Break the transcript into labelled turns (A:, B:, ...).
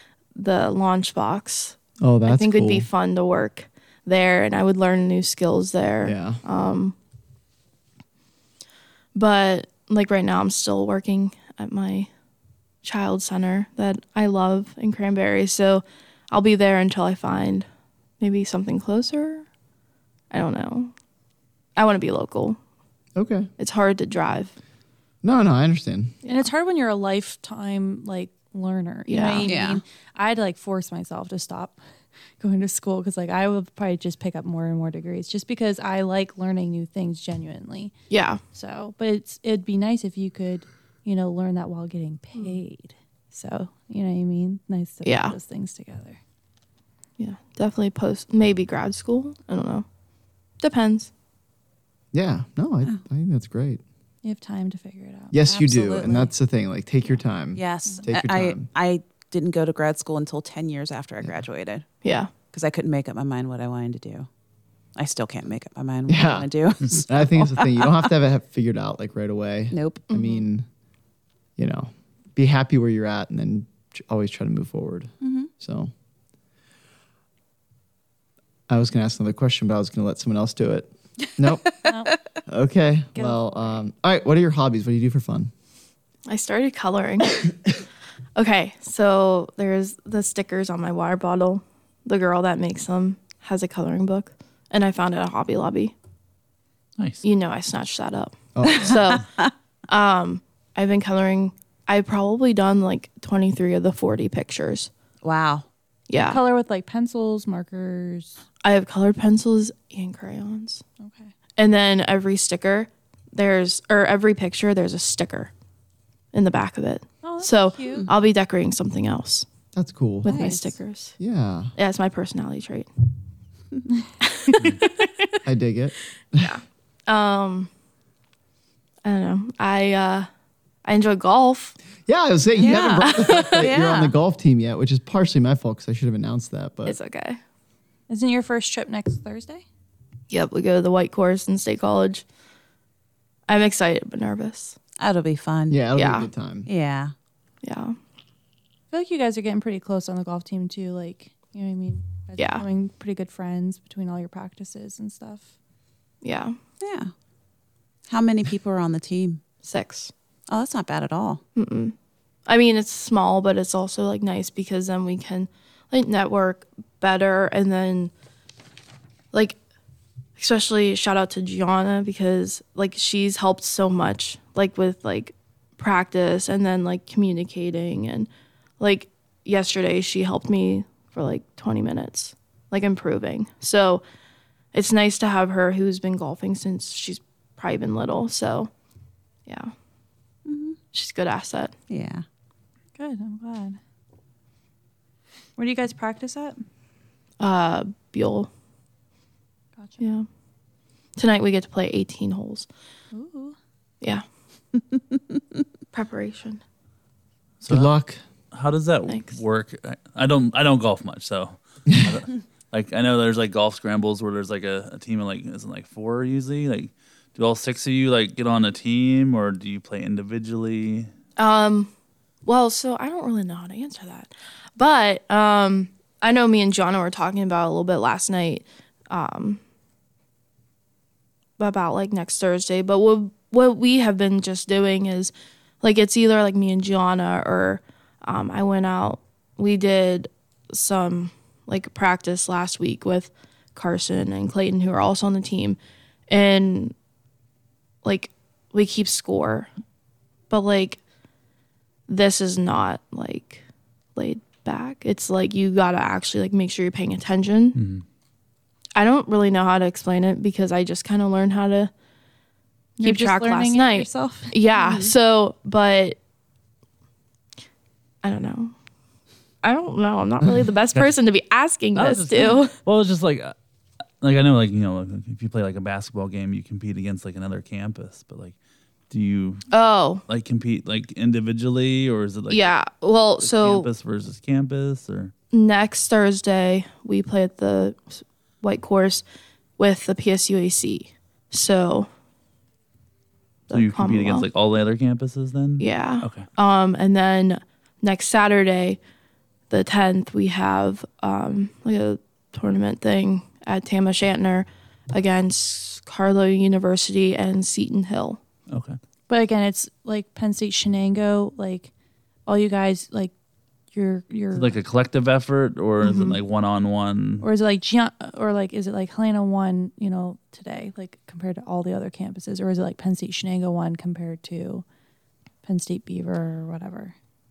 A: the launch box.
B: Oh, that's
A: I think
B: cool.
A: it'd be fun to work there, and I would learn new skills there.
B: Yeah.
A: but like right now i'm still working at my child center that i love in cranberry so i'll be there until i find maybe something closer i don't know i want to be local
B: okay.
A: it's hard to drive
B: No, no, I understand.
C: And it's hard when you're a lifetime like learner. You know what I
A: Yeah.
D: Yeah.
C: mean? I had to like force myself to stop going to school because like I would probably just pick up more and more degrees just because I like learning new things genuinely.
A: yeah
C: So, but it's it'd be nice if you could, you know, learn that while getting paid. So, you know what I mean? Nice to
A: Yeah.
C: put those things together.
A: yeah definitely post maybe grad school i don't know depends
B: Yeah. No, I, I think that's great.
C: You have time to figure it out.
B: Yes, you do.
D: Absolutely.
B: And that's the thing. Like, take your time.
D: Yes.
B: Take your
D: I,
B: time.
D: I didn't go to grad school until 10 years after I graduated
A: yeah
D: because I couldn't make up my mind what I wanted to do. I still can't make up my mind what
B: Yeah.
D: I want to do.
B: And I think it's the thing. You don't have to have it ha- figured out like right away.
D: nope.
B: I mean, you know, be happy where you're at and then tr- always try to move forward.
D: Mm-hmm.
B: So I was going to ask another question, but I was going to let someone else do it. Nope. Okay. well, um, all right. What are your hobbies? What do you do for fun?
A: I started coloring. okay, so there's the stickers on my water bottle. The girl that makes them has a coloring book, and I found it at Hobby Lobby.
E: Nice.
A: You know, I snatched that up.
C: Oh.
A: So, um, I've been coloring. I've probably done like 23 of the 40 pictures.
D: Wow.
A: Yeah,
C: Color with like pencils, markers.
A: I have colored pencils and crayons,
C: Okay.
A: and then every sticker there's or every picture there's a sticker in the back of it.
C: Oh, that's
A: so
C: cute.
A: I'll be decorating something else
B: That's cool.
A: with my stickers.
B: yeah.
A: Yeah, it's my personality trait.
B: I dig it.
A: Um, I don't know. I uh, I enjoy golf.
B: Yeah. I was saying, you haven't brought the fact that you're on
D: Yeah.
B: the golf team yet, which is partially my fault because I should have announced that. But
A: It's okay.
C: Isn't your first trip next Thursday?
A: Yep, we go to the white course in state college. I'm excited but nervous.
D: That'll be fun.
B: yeah, it'll
A: Yeah.
B: be a good time.
D: Yeah.
A: Yeah,
C: I feel like you guys are getting pretty close on the golf team too. Like, you know what I mean? You guys are
A: Yeah.
C: Becoming pretty good friends between all your practices and stuff.
A: yeah.
D: Yeah. How many people are on the team?
A: Six.
D: Oh, that's not bad at all.
A: I mean, it's small, but it's also like nice because then we can like network better and then like especially shout out to Gianna because like she's helped so much like with like practice and then like communicating and like yesterday she helped me for like 20 minutes like improving. So it's nice to have her who's been golfing since she's probably been little. So yeah. She's a good asset.
D: Mm-hmm. Yeah.
C: Good. I'm glad. Where do you guys practice at?
A: Uh, Buell.
C: Gotcha.
A: Yeah. Tonight we get to play 18 holes.
C: Ooh.
A: Yeah. Preparation.
E: So
B: Good luck.
E: How does that
A: Thanks.
E: work? I, I don't. I don't golf much, so. I don't- like I know there's like golf scrambles where there's like a, a team of like isn't like four usually. Like, do all six of you like get on a team or do you play individually?
A: Um, well, so I don't really know how to answer that, but um, I know me and Jonna were talking about it a little bit last night, um, about like next Thursday. But what what we have been just doing is like it's either like me and Gianna or um, I went out. We did some like practice last week with Carson and Clayton, who are also on the team, and like we keep score, but like this is not like laid back. It's like you gotta actually like make sure you're paying attention.
E: Mm-hmm.
A: I don't really know how to explain it because I just kind of learned how to
C: You're
A: keep
C: just
A: track last
C: learning it
A: night.
C: Yourself.
A: Yeah. So, but I don't know. I don't know. I'm not really the best person to be asking
E: No,
A: this
E: it's
A: to.
E: Well, it's just like, uh, like I know, like you know, if you play like a basketball game, you compete against like another campus. But like, do you
A: Oh,
E: like compete like individually or is it like
A: yeah. Well, so
E: campus versus campus or
A: next Thursday we play at the white course with the PSUAC.
E: so
A: So, the
E: you compete
A: Commonwealth.
E: against like all the other campuses then?
A: yeah.
E: Okay.
A: Um, and then next Saturday, the tenth, we have um like a tournament thing at Tama Shantner against Carlo University and Seton Hill.
E: Okay.
C: But again, it's like Penn State Shenango, like all you guys, like you're you're
E: Is it like a collective effort or is it
A: Mm-hmm.
E: like one on one?
C: or is it like Gian- or like is it like Helena one, you know, today, like compared to all the other campuses, or is it like Penn State Shenango one compared to Penn State Beaver or whatever?